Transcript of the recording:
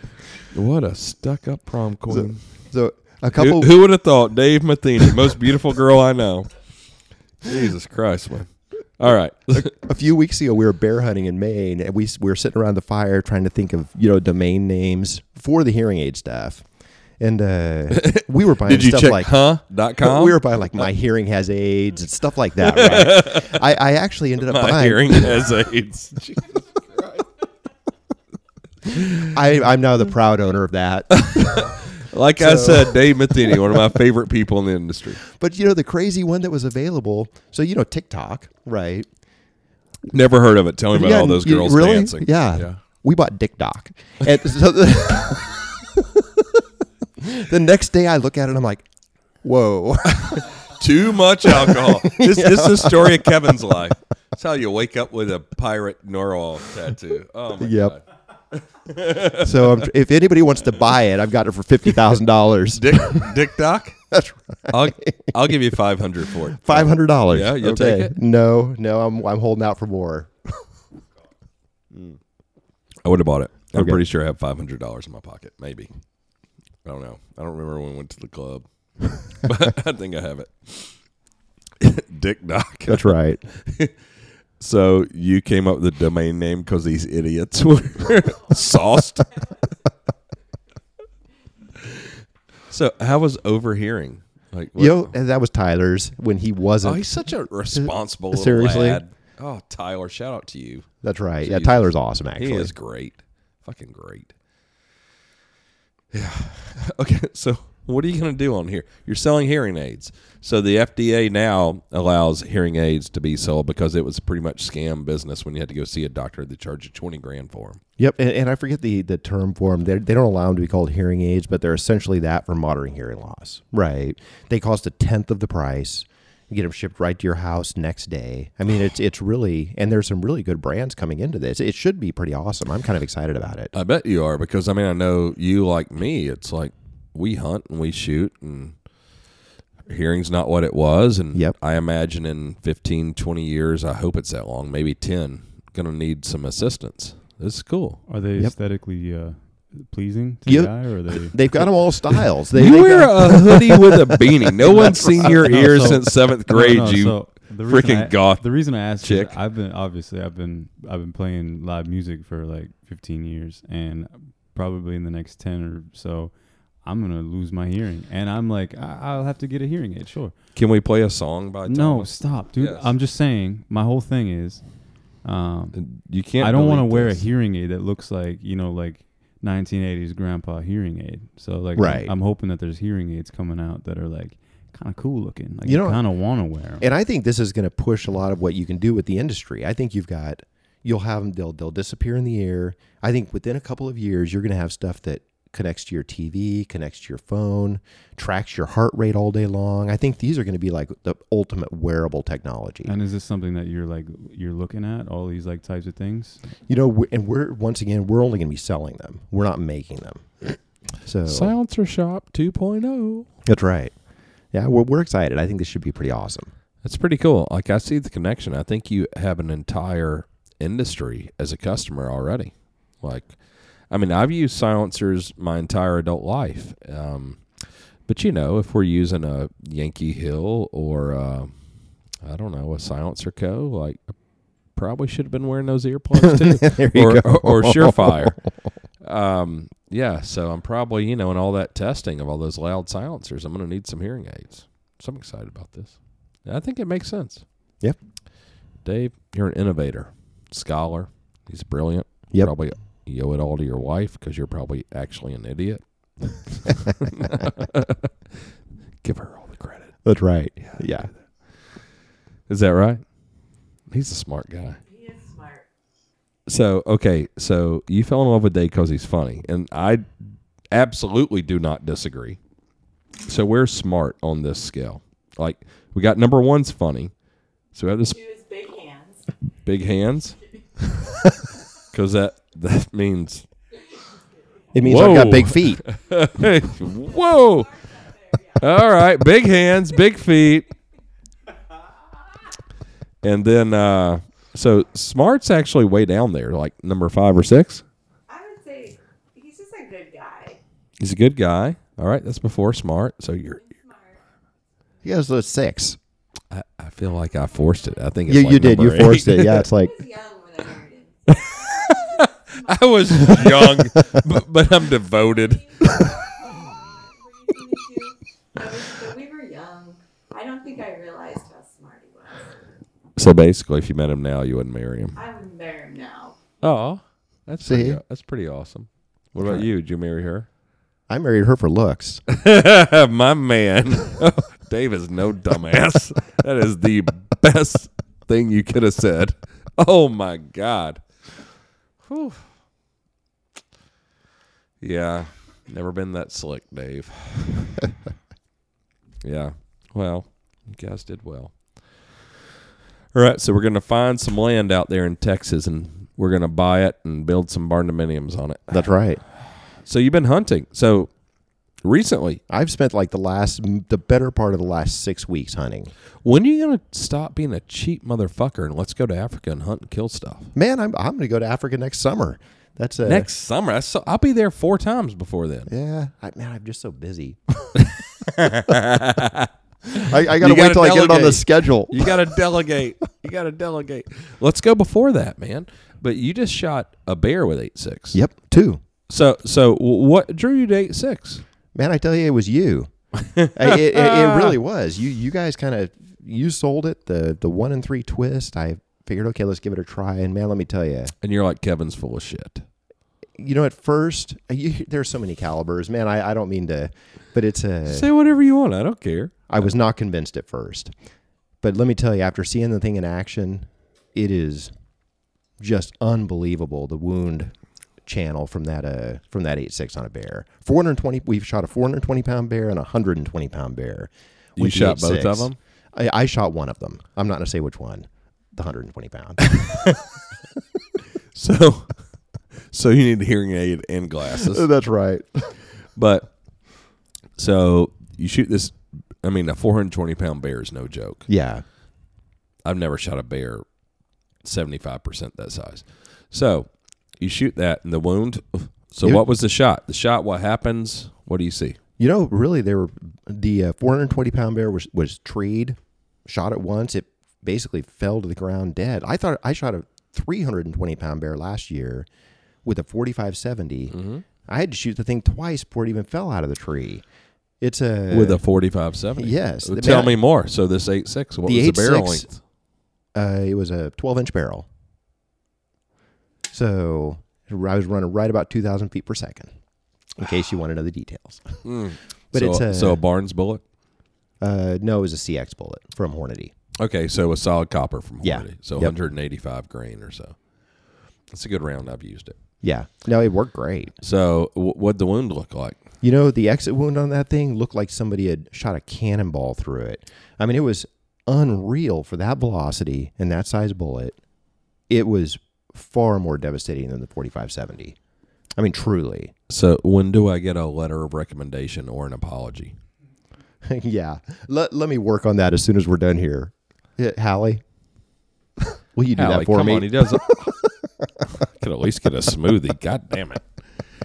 What a stuck-up prom queen. so a Who, couple. who would have thought? Dave Matheny, most beautiful girl I know. Jesus Christ, man. All right. a few weeks ago, we were bear hunting in Maine, and we, we were sitting around the fire trying to think of you know domain names for the hearing aid stuff, and uh, we were buying Did you stuff check like huh? Dot com? we were buying like my hearing has AIDS and stuff like that. Right? I, I actually ended up buying My buying. hearing has AIDS. I, I'm now the proud owner of that. Like I said, Dave Matheny, one of my favorite people in the industry. but you know the crazy one that was available. So you know TikTok, right? Never heard of it. Tell me about Yeah, all those you- girls really? dancing. Yeah. yeah. We bought Dick Doc. And so the, next day I look at it and I'm like, whoa. Too much alcohol. This, this is the story of Kevin's life. That's how you wake up with a pirate Norwal tattoo. Oh my Yep. god. so um, if anybody wants to buy it, I've got it for $50,000. Dick Dick Doc? That's I'll I'll give you five hundred for it. $500. Yeah, you'll okay. take it? No, no, I'm, I'm holding out for more. I would have bought it. I'm Okay. pretty sure I have five hundred dollars in my pocket. Maybe. I don't know. I don't remember when we went to the club, but I think I have it. Dick Doc. That's right. So you came up with the domain name because these idiots were sauced. so how was overhearing? Like, what- Yo, and that was Tyler's when he wasn't. Oh, he's such a responsible Seriously? lad. Oh, Tyler, shout out to you. That's right. Yeah, Tyler's awesome, actually. He is great. Fucking great. Yeah. Okay. So what are you going to do on here? You're selling hearing aids. So the FDA now allows hearing aids to be sold because it was pretty much scam business when you had to go see a doctor. They charge you 20 grand for them. Yep, and, and I forget the, the term for them. They're, they don't allow them to be called hearing aids, but they're essentially that for moderate hearing loss. Right. They cost a tenth of the price. You get them shipped right to your house next day. I mean, it's it's really and there's some really good brands coming into this. It should be pretty awesome. I'm kind of excited about it. I bet you are because I mean I know you like me. It's like we hunt and we shoot and hearing's not what it was and Yep. I imagine in 15 20 years I hope it's that long, maybe 10 going to need some assistance. This is cool. Are they Yep. aesthetically uh, pleasing to Yep. the eye, or are they? They've got them all styles. They, you they've wear got- a hoodie with a beanie. No one's seen your No, ears so- since seventh grade. no, you so the freaking I- goth The reason I asked, chick. is I've been obviously I've been I've been playing live music for like 15 years, and probably in the next 10 or so, I'm gonna lose my hearing, and I'm like I- I'll have to get a hearing aid. Sure. Can we play a song by No, Thomas? stop, dude. Yes. I'm just saying. My whole thing is, um, You can't. I don't want to wear a hearing aid that looks like you know like 1980s grandpa hearing aid. So like, Right. I'm hoping that there's hearing aids coming out that are like kind of cool looking. Like You know- kind of want to wear 'em. And I think this is going to push a lot of what you can do with the industry. I think you've got, you'll have them, they'll, they'll disappear in the air. I think within a couple of years, you're going to have stuff that connects to your TV, connects to your phone, tracks your heart rate all day long. I think these are going to be like the ultimate wearable technology. And is this something that you're like you're looking at all these like types of things? You know, we- and we're, once again, we're only going to be selling them. We're not making them. So Silencer Shop 2.0. that's right. Yeah, we're, we're excited. I think this should be pretty awesome. That's pretty cool. Like I see the connection. I think you have an entire industry as a customer already. Like, I mean, I've used silencers my entire adult life. Um, but you know, if we're using a Yankee Hill or uh, I don't know a Silencer Co, like probably should have been wearing those earplugs too, There you or, go. or or Surefire. Um, yeah, so I'm probably you know in all that testing of all those loud silencers, I'm going to need some hearing aids. So I'm excited about this. I think it makes sense. Yep. Dave, you're an innovator, scholar. He's brilliant. Yep. Probably you owe it all to your wife because you're probably actually an idiot. Give her all the credit. That's right. Yeah. Is that right? He's a smart guy. He is smart. So okay, so you fell in love with Dave because he's funny, and I absolutely do not disagree. So we're smart on this scale. Like we got number one's funny, so we have this He was big hands. big hands, because that that means It means I've got big feet. whoa. All right, big hands, big feet, and then uh so smart's actually way down there, like number five or six. I would say he's just a good guy. He's a good guy. All right, that's before smart. So you're He's smart. He has a six. I, I feel like I forced it. I think it's You, like you did. You number forced it. Yeah, it's like I was young when I married him. I was young, but, but I'm devoted. Were you 22? I was, but we were young. I don't think I realized how smart he was. So basically, if you met him now, you wouldn't marry him. I wouldn't marry him now. Oh, that's See? pretty, that's pretty awesome. What about you? Did you marry her? I married her for looks. My man, Dave is no dumbass. that is the best thing you could have said. Oh my god. Whew. Yeah, never been that slick, Dave. yeah. Well, you guys did well. All right, so we're gonna find some land out there in Texas, and we're gonna buy it and build some barn dominiums on it. That's right. So you've been hunting. So recently, I've spent like the last, the better part of the last six weeks hunting. When are you gonna stop being a cheap motherfucker and let's go to Africa and hunt and kill stuff? Man, I'm I'm gonna go to Africa next summer. That's uh, Next summer, that's so, I'll be there four times before then. Yeah, I, man, I'm just so busy. I, I gotta wait till I get it on the schedule. You gotta delegate. You gotta delegate. Let's go before that, man. But you just shot a bear with eight six. Yep, two. So so what drew you to eight six? Man, I tell you, it was you. it, it, it, it really was. You you guys kind of you sold it the the one and three twist. I figured, okay, let's give it a try. And man, let me tell you, And you're like Kevin's full of shit. you know, at first, you, there's so many calibers, man. I, I don't mean to, but it's a. Say whatever you want. I don't care. I was not convinced at first, but let me tell you, after seeing the thing in action, it is just unbelievable. The wound channel from that uh from that eight six on a bear. 420. We've shot a 420 pound bear and a 120 pound bear. You with the shot both 8.6. of them. I, I shot one of them. I'm not gonna say which one. The 120 pound. So so you need a hearing aid and glasses. That's right. But so you shoot this. I mean, a 420 pound bear is no joke. Yeah. I've never shot a bear 75% that size. So you shoot that and the wound. So You- what was the shot? The shot, what happens? What do you see? You know, really, they were the uh, 420 pound bear was was treed, shot at once. It basically fell to the ground dead. I thought I shot a 320 pound bear last year with a 4570. Mm-hmm. I had to shoot the thing twice before it even fell out of the tree. It's a With a 45 70? yes. Well, Tell man- me more. So this 8.6, what The was the barrel 8.6 length? Uh, it was a 12 inch barrel. So I was running right about 2,000 feet per second. In case you want to know the details. Mm. But so, it's a- so a Barnes bullet? Uh, no, it was a CX bullet from Hornady. Okay, so a solid copper from Yeah. Hornady. So Yep. 185 grain or so. That's a good round. I've used it. Yeah. No, it worked great. So w- what'd the wound look like? You know, the exit wound on that thing looked like somebody had shot a cannonball through it. I mean, it was unreal for that velocity and that size bullet. It was far more devastating than the 4570. I mean, truly. So when do I get a letter of recommendation or an apology? yeah. Let, let me work on that as soon as we're done here. Yeah, Hallie, will you do Hallie, that for come me? on, he does. Could at least get a smoothie. God damn it.